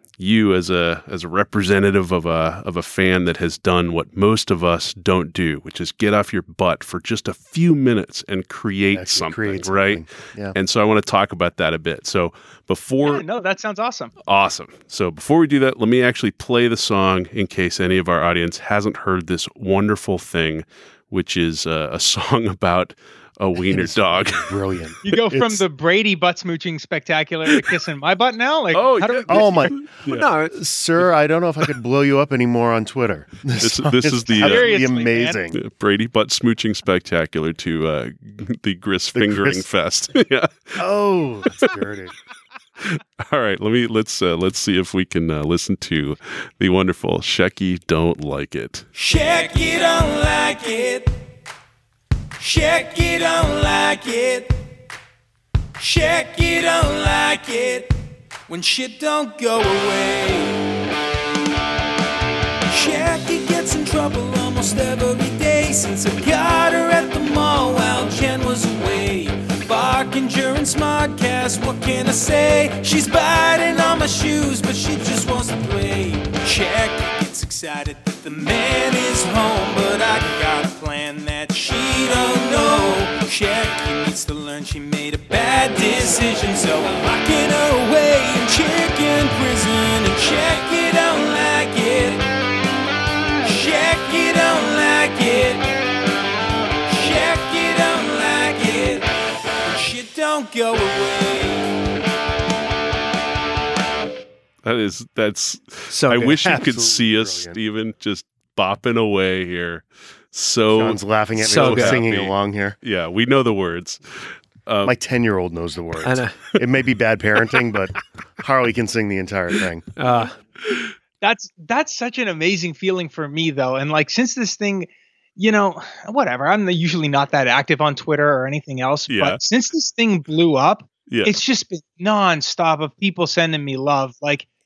you as a as a representative of a of a fan that has done what most of us don't do, which is get off your butt for just a few minutes and create Actually something, create right? something. Yeah. And so I want to talk about that a bit. So before Yeah, no, that sounds awesome. awesome. So before we do that, let me actually play the song in case any of our audience hasn't heard this wonderful thing, which is uh, a song about a wiener It's dog. Brilliant. You go from It's- the Brady butt smooching spectacular to kissing my butt now. Like, oh, how do yeah. we- Oh my, Yeah. No, it's- sir! I don't know if I could blow you up anymore on Twitter. This- song this is the, uh, absolutely Seriously, man. amazing. Yeah, Brady butt smooching spectacular to uh, the Gris The fingering Gris- fest. yeah. Oh, that's dirty. All right. Let me let's uh, let's see if we can uh, listen to the wonderful Shecky don't like it. Check it, don't like it. Check it, don't like it. Check it, don't like it. When shit don't go away. Shecky gets in trouble almost every day since I got her at the mall while Jen was away. Barkinger and Smodcast, what can I say? She's biting on my shoes, but she just wants to play. Shecky gets excited that the man is home, but I got a plan that she don't know. Shecky needs to learn she made a bad decision, so I'm locking her away in chicken prison. And Shecky don't like it. Check you don't like it. Check you don't like it. And Shit don't go away. That is that's. So I good. wish you could Absolutely see us, brilliant. Steven, just bopping away here. Oh, So John's laughing at me. So I'm good. singing happy. along here. yeah, we know the words. Oh. My ten-year-old knows the words. I know. It may be bad parenting, but Harley can sing the entire thing. Uh, that's that's such an amazing feeling for me though and like since this thing you know whatever i'm usually not that active on twitter or anything else Yeah. but since this thing blew up Yeah. it's just been nonstop of people sending me love like